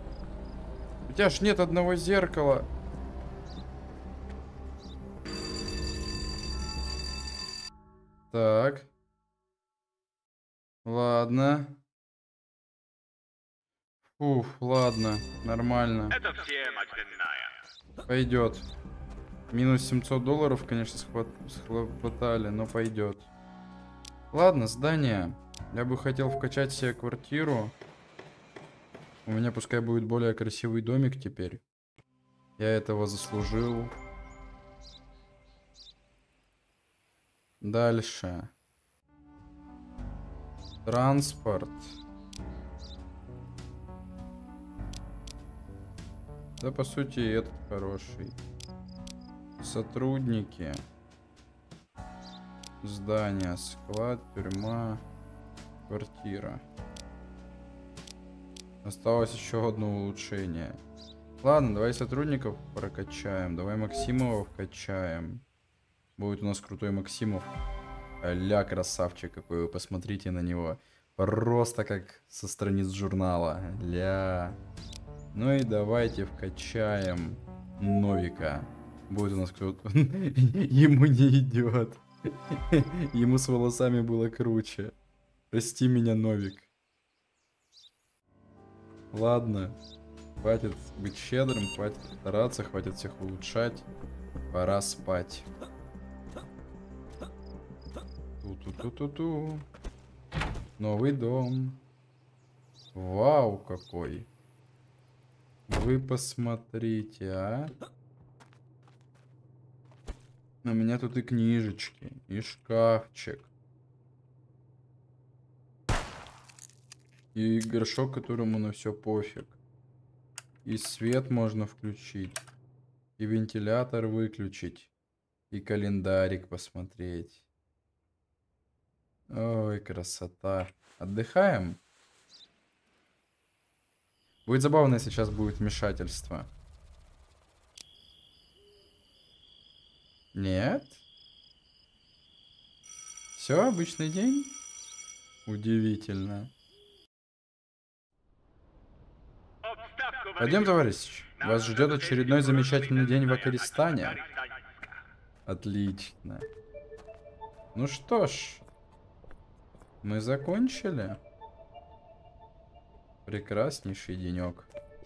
У тебя ж нет одного зеркала. Так. Ладно. Фух, ладно, нормально. Это всем. Пойдет. Минус 700 долларов, конечно, схват... схлопотали, но пойдет. Ладно, здание. Я бы хотел вкачать себе квартиру. У меня пускай будет более красивый домик теперь. Я этого заслужил. Дальше. Транспорт. Да, по сути, этот хороший. Сотрудники. Здание, склад, тюрьма, квартира. Осталось еще одно улучшение. Ладно, давай сотрудников прокачаем. Давай Максимова вкачаем. Будет у нас крутой Максимов. Ля, красавчик какой, вы посмотрите на него. Просто как со страниц журнала. Ля. Ну и давайте вкачаем Новика. Будет у нас кто-то... Ему не идет. Ему с волосами было круче. Прости меня, Новик. Ладно. Хватит быть щедрым, хватит стараться, хватит всех улучшать. Пора спать. Ту-ту-ту-ту-ту. Новый дом. Вау, какой. Вы посмотрите, а. У меня тут и книжечки, и шкафчик. И горшок, которому на все пофиг. И свет можно включить. И вентилятор выключить. И календарик посмотреть. Ой, красота. Отдыхаем? Будет забавно, если сейчас будет вмешательство. Нет? Все, обычный день? Удивительно. Пойдем, товарищ. Вас ждет очередной замечательный день в Акаристане. Отлично. Ну что ж. Мы закончили. Прекраснейший денек.